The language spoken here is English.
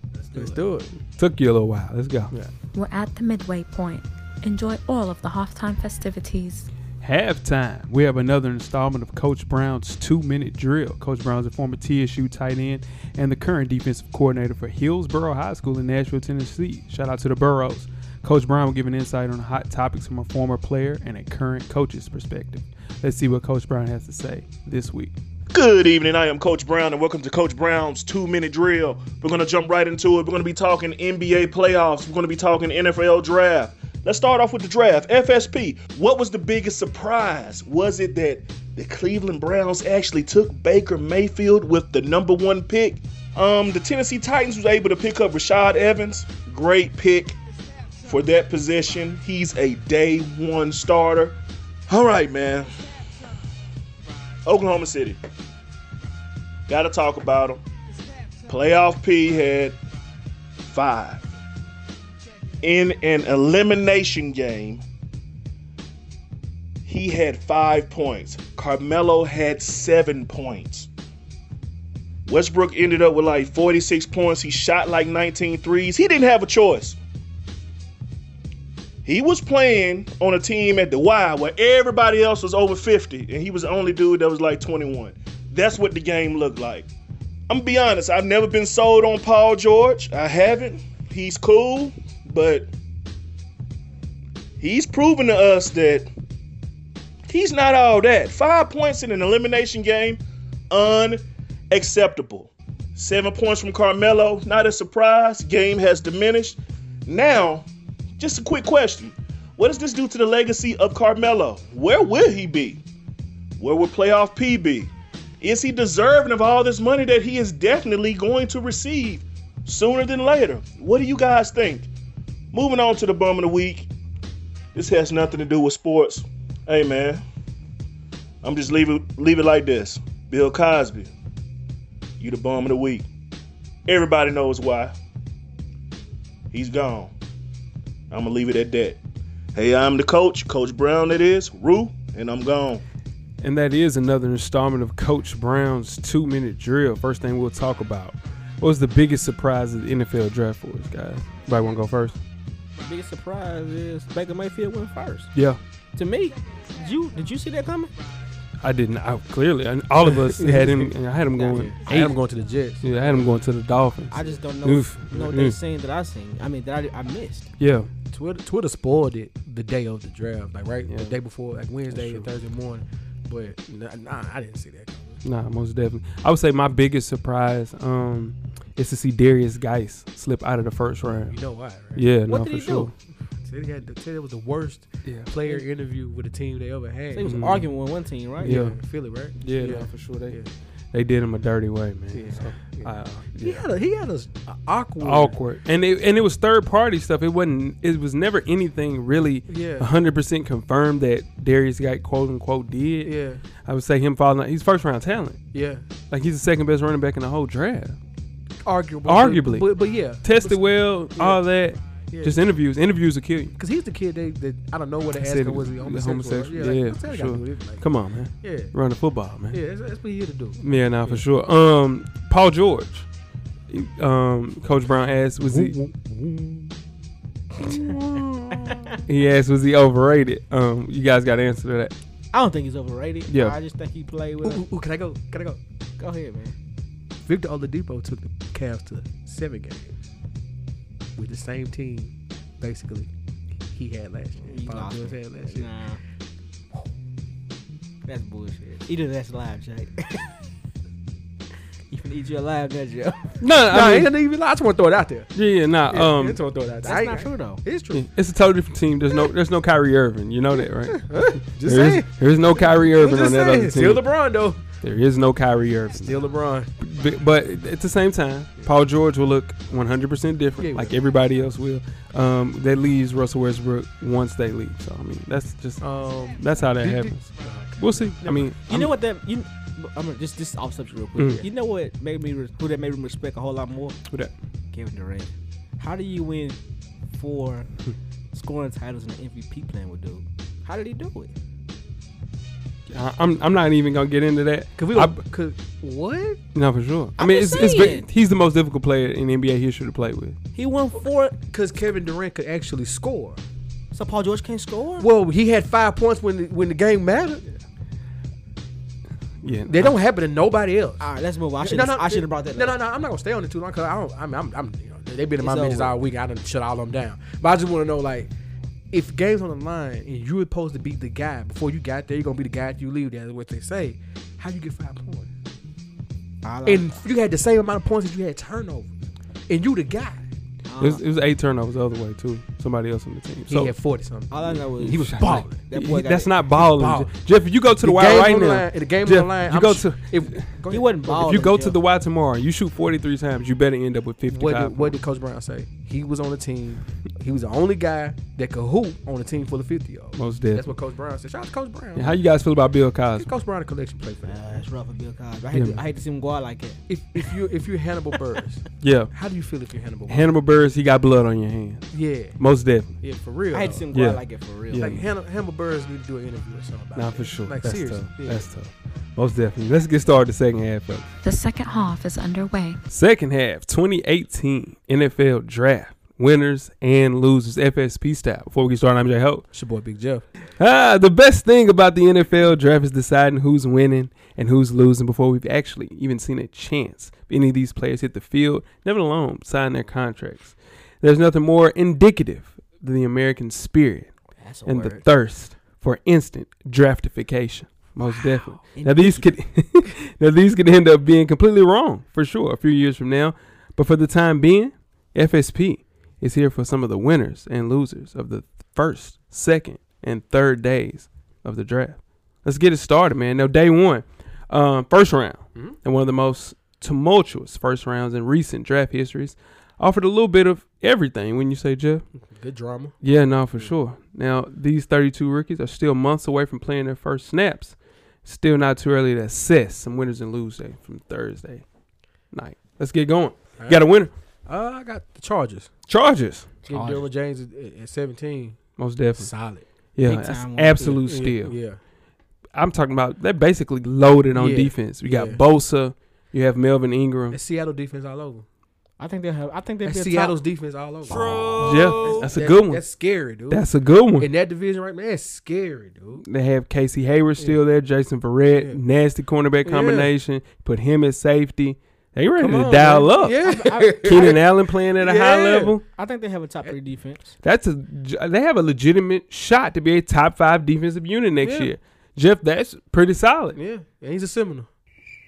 Let's do it. Took you a little while. Let's go. We're at the midway point. Enjoy all of the halftime festivities. Halftime. We have another installment of Coach Brown's two minute drill. Coach Brown's a former TSU tight end and the current defensive coordinator for Hillsborough High School in Nashville, Tennessee. Shout out to the Burrows. Coach Brown will give an insight on hot topics from a former player and a current coach's perspective. Let's see what Coach Brown has to say this week. Good evening. I am Coach Brown, and welcome to Coach Brown's two minute drill. We're going to jump right into it. We're going to be talking NBA playoffs, we're going to be talking NFL draft. Let's start off with the draft. FSP, what was the biggest surprise? Was it that the Cleveland Browns actually took Baker Mayfield with the number one pick? Um, the Tennessee Titans was able to pick up Rashad Evans. Great pick for that position. He's a day one starter. All right, man. Oklahoma City. Got to talk about them. Playoff P had five. In an elimination game, he had five points. Carmelo had seven points. Westbrook ended up with like 46 points. He shot like 19 threes. He didn't have a choice. He was playing on a team at the Y where everybody else was over 50, and he was the only dude that was like 21. That's what the game looked like. I'm gonna be honest, I've never been sold on Paul George. I haven't. He's cool, but he's proven to us that he's not all that. Five points in an elimination game, unacceptable. Seven points from Carmelo, not a surprise. Game has diminished. Now, just a quick question. What does this do to the legacy of Carmelo? Where will he be? Where will playoff P be? Is he deserving of all this money that he is definitely going to receive sooner than later? What do you guys think? Moving on to the bum of the week. This has nothing to do with sports. Hey man, I'm just leave it leave it like this. Bill Cosby, you the bum of the week. Everybody knows why. He's gone. I'm gonna leave it at that. Hey, I'm the coach, Coach Brown. It is Rue, and I'm gone. And that is another installment of Coach Brown's two minute drill. First thing we'll talk about. What was the biggest surprise of the NFL draft for us, guys? Everybody want to go first? The biggest surprise is Baker Mayfield went first. Yeah. To me, did you did you see that coming? I didn't. I, clearly, and all of us had him. I had him going. I am going to the Jets. Yeah, I had him going to the Dolphins. I just don't know, Oof. know what they Mm. seen that I seen. I mean, that I, I missed. Yeah, Twitter, Twitter spoiled it the day of the draft, like right Yeah. the day before, like Wednesday and true. Thursday morning. But nah, nah, I didn't see that. coming. nah, most definitely. I would say my biggest surprise um, is to see Darius Geis slip out of the first round. You know why? Right? Yeah, What no, did for he sure. said he had the, said it was the worst Yeah, player interview with a team they ever had. They was Mhm. arguing with one team, right? Yeah. Philly, right? yeah, Yeah. no, for sure. They Yeah. they did him a dirty way, man. Yeah. So, I, uh, He yeah. had a he had a, s- a awkward. awkward and it and it was third party stuff it wasn't it was never anything really Yeah. 100% confirmed that Darius got quote unquote did Yeah, I would say him falling out he's first round talent yeah. like he's the second best running back in the whole draft Arguably. Arguably. But, but yeah. tested well Yeah. all that Yeah. just interviews interviews will kill you Because he's the kid they, they I don't know what they Said asked he him was he was homosexual. homosexual. right? Yeah, like, what's that for got to sure. do with it? Like, come on man Yeah. run the football man Yeah, that's, that's what he here to do. yeah now for sure um Paul George um Coach Brown asked was he he asked was he overrated um you guys got to answer to that I don't think he's overrated. Yeah. I just think he played Ooh, with. ooh, ooh, can I go? Can I go? Go ahead, man. Victor Oladipo took the Cavs to seven games with the same team, basically. He had last year. He Paul lost George it. had last year. Nah. That's bullshit. Either that's live, Jake. you can eat you alive, that Joe. no Nah, I ain't mean, gonna even lie. I just want to throw it out there. yeah, yeah nah Yeah, um I just want to throw it out there. I That's ain't- not true though. It's true. Yeah, It's a totally different team. There's no there's no Kyrie Irving. You know that, right? Just There is- saying. there is no Kyrie I'm Irving just on that saying. other Still team. LeBron though. there is no Kyrie Irving. Still LeBron. B- but at the same time, Paul George will look 100% different, Yeah, he like will. everybody else will. Um, that leaves Russell Westbrook once they leave. So I mean, that's just Um, that's how that did- did- happens. We'll see. I mean, You know what that you. I'm gonna just this is off subject real quick. Mm. You know what made me re- who that made me respect a whole lot more? Who that? Kevin Durant. How do you win four scoring titles in the MVP plan with dude? How did he do it? I- I'm I'm not even gonna get into that. Cause we I- gonna, cause what? no, for sure. I I'm mean, it's, just it's ve- saying. he's the most difficult player in NBA history to play with. He won four, Cause Kevin Durant could actually score. so Paul George can't score. Well, he had five points when the, when the game mattered. Yeah, They don't happen to nobody else. All right, let's move. on. I should have I should have brought that. No, up. no, no. I'm not gonna stay on it too long because I don't. I'm. I'm. I'm you know, they've been in my It's mentions over. all week. I done shut all them down. But I just want to know, like, if games on the line and you were supposed to be the guy before you got there, you're gonna be the guy after you leave. That's what they say. How you get five points? I like- And you had the same amount of points as you had turnovers, and you the guy. It was, it was eight turnovers the other way too. Somebody else on the team. He So had forty something. all I know is He was balling. That boy He- got that's it. not balling. Balling. Jeff, if you go to the, The wild game right on the now, line- the game on Jeff, the line, you I'm go sh- to If, He wasn't balling. if you go to Jeff. the Y tomorrow, you shoot 43 times, you better end up with 55. What did, what did Coach Brown say? He was on the team. He was the only guy that could hoop on the team full of 50 yards. Most That's definitely. what Coach Brown said. Shout out to Coach Brown. And How you guys feel about Bill Give Cosby? Coach Brown a collection plate for Nah, that. that's rough for Bill Cosby. I hate, Yeah, to, man. I hate to see him go out like that. If if you if you're Hannibal Burris, Yeah. how do you feel if you're Hannibal? Buress? Hannibal Burris, he got blood on your hands. yeah, Most definitely. yeah, for real. I hate though. to see him go Yeah. out like that for real. Yeah. Like Hannibal, Hannibal Burris need to do an interview or something about Nah, that. for sure. Like That's seriously, tough. yeah. That's tough. Most definitely. Let's get started the second half of it. The second half is underway. Second half, 2018 NFL Draft. Winners and losers, FSP style. Before we get started, I'm Jay Hope. it's your boy Big Jeff. Ah, the best thing about the NFL draft is deciding who's winning and who's losing before we've actually even seen a chance if any of these players hit the field, never alone sign their contracts. There's nothing more indicative than the American spirit That's a and the word. thirst for instant draftification. Most definitely. Now these could now these could end up being completely wrong for sure a few years from now, but for the time being, FSP is here for some of the winners and losers of the first, second, and third days of the draft. Let's get it started, man. Now day one, um, first round, Mhm. and one of the most tumultuous first rounds in recent draft histories, offered a little bit of everything. When you say Jeff. Good drama. Yeah, no, for sure. Now, these 32 rookies are still months away from playing their first snaps. Still not too early to assess some winners and losers from Thursday night. Let's get going. All Got a winner. Uh, I got the Chargers. Chargers. Getting Chargers. Derwin James at, at 17, Most definitely. solid. Yeah, Big that's time one. absolute Yeah, steal. Yeah, I'm talking about they're basically loaded on Yeah, defense. We got yeah. Bosa. You have Melvin Ingram. it's Seattle defense all over. I think they'll have. I think they'll That's be a Seattle's top. defense all over. Yeah, that's a good one. That's scary, dude. That's a good one. in that division right now. That's scary, dude. They have Casey Hayward still there, Jason Verrett, nasty cornerback Yeah. combination. Put him at safety. They ready Come to on, dial man. up. Yeah. Keenan Allen playing at a high Yeah. level. I think they have a top three defense. That's a they have a legitimate shot to be a top five defensive unit next Yeah. year. Jeff, that's pretty solid. yeah. And he's a Seminole.